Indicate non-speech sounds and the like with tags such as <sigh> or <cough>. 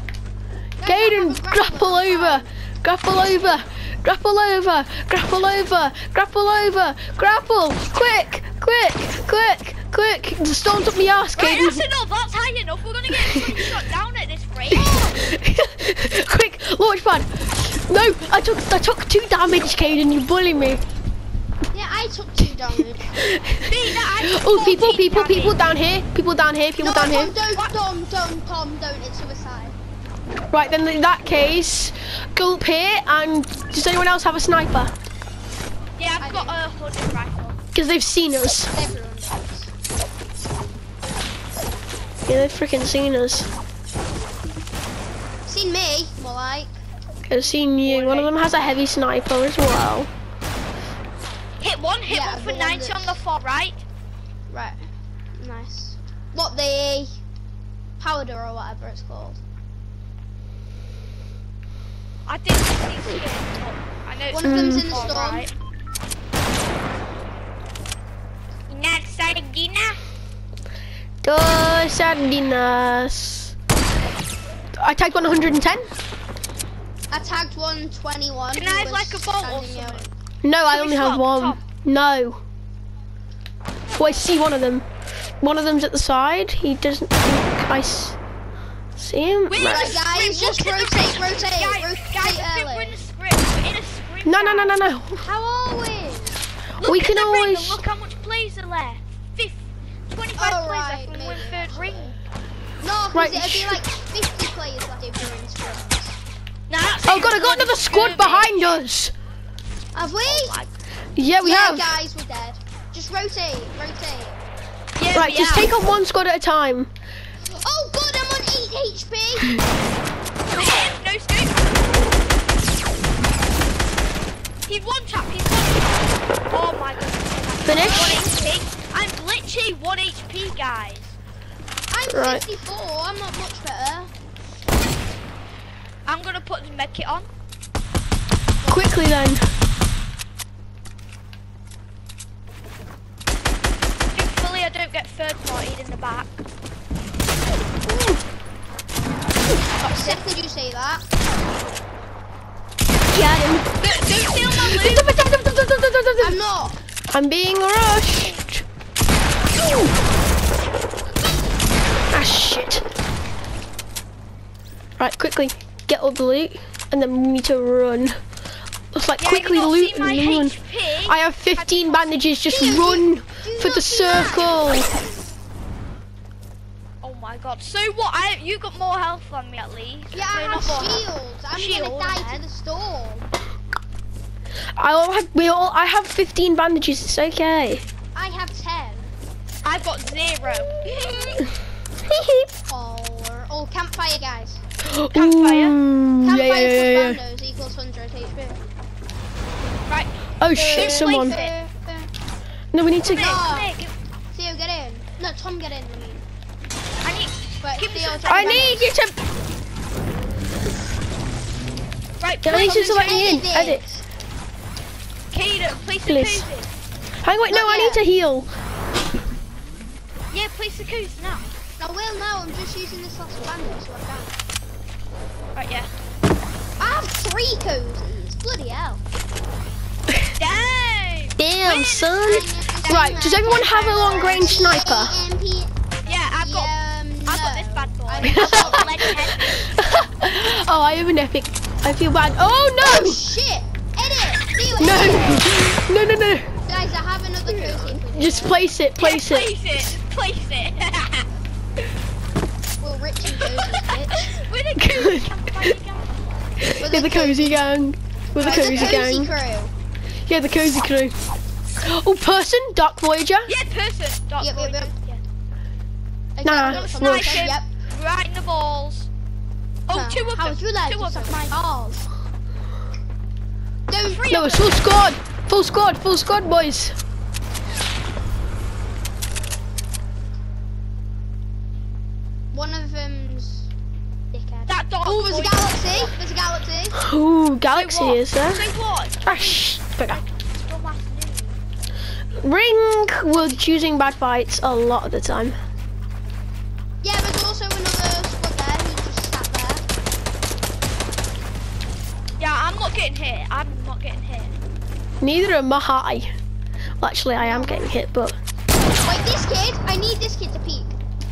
Caden, have grapple over, grapple over, grapple over, grapple over, grapple over, grapple! Quick, quick, quick, quick! The stone's took my ass, Right, that's Caden. enough. That's high enough. We're gonna get shot down at this rate. <laughs> <laughs> quick, launch pad. No, I took I took two damage, Caden. You bully me. Yeah, I took two damage. <laughs> Me, that I Oh, people, 14 people, damage. people down here, people down here, people no, down Tom, here. don't, Tom, don't, Tom, don't. It's suicide. Right, then in that case, go up here and does anyone else have a sniper? Yeah, I I've got do. a hunting rifle. Because they've seen us. Everyone does. Yeah, they've freaking seen us. Seen me? More like. They've seen you. One of them has a heavy sniper as well. Hit one, hit Yeah, one for the one 90 on the that's- far right. Right. Nice. What the powder or whatever it's called. I didn't see I know One of them's Mm. in the far storm. right. Not Sardina. Dos sardinas. I tagged 110. I tagged 121. Can I have like a bolt or standing out. No, I Can we only have one. Tom? No. Well, I see one of them. One of them's at the side. He doesn't think I s- see him. Wait, Right. Right, guys, just look at the rotate, rotate, Guys, rotate guys, I we're in a sprint. We're in a sprint. No, no, no, no, no. How are we? Look We at can the ring and look how much players are left. Fifth, 25 Oh, players right, left and we're in third ring. No, because Right, it'd be like 50 players left if you're in sprints. Now that's Oh it, god, I got another squad behind us. Have we? Oh yeah, we yeah, have. guys, we're dead. Just rotate, rotate. Yeah, right, just have. take on one squad at a time. Oh god, I'm on 8 HP! Hit him, no scope. He's one tap, he's one tap. Oh my god. Finish. I'm literally 1 HP, guys. I'm Right. 54, I'm not much better. I'm gonna put the medkit on. Quickly then. Thankfully, I don't get third partied in the back. Seth, did you say that? Get him. Don't, don't steal my loot. I'm not. I'm being rushed. Ah shit. Right, quickly get all the loot, and then we need to run. It's like Yeah, quickly loot and run. HP? I have 15 bandages. Just Do run do for the see circle. Oh my god. So what? I you got more health than me at least. Yeah, No, I have shields. I'm Shield, gonna die then. to the storm. I all have. We all. I have 15 bandages. It's okay. I have 10. I've got zero. <laughs> <laughs> Oh, oh campfire, guys. <gasps> Campfire? Ooh, Campfire yeah, yeah, yeah, yeah. equals 100 HP. right. Oh shit! Uh, Someone. Uh, uh, No, we need to. No. Nick, Theo, get in. No, Tom, get in. I mean. I need. Theo, I need you to. Right, Can I place just the let you in? Edit Edit. place the Please. coos Hang on, no, I need to heal. Yeah, place the coos now. I will now. I'm just using this last bando so I can. Right, yeah. Ah! have three cozies. Bloody hell. Damn. Damn, son. Right, does everyone have a long range sniper? Yeah, I've got. Um, I've got this bad boy. I <laughs> I've got lead <laughs> oh, I have an epic. I feel bad. Oh no! Oh no! shit! Edit! See you No! <laughs> No, no, no. Guys, I have another cozy. Just place it, place yeah, it. Place it. Place it. We're rich and cozy, bitch. We're the cool campfire gang. We're We're the cozy gang. We're the we're cozy gang. crew. Yeah, the cozy crew. Oh, person, Dark Voyager. Yeah, person. Dot Yep, yep, boy. yep. Nah, Okay, we're gonna Snipe focus, him. Yep. Right in the balls. Oh, Huh. two of How them. would you like two to of them. suck my balls? Don't Three No, it's full squad. Full squad, full squad, boys. One of them's dickhead. That dog. Oh, there's a galaxy. There's a galaxy. Ooh, Galaxy is there? Say what? Shh, bugger. Still. Ring was choosing bad fights a lot of the time. Yeah, there's also another squad there who just sat there. Yeah, I'm not getting hit. I'm not getting hit. Neither am I. Well, actually, I am getting hit, but Wait, this kid, I need this kid to peek.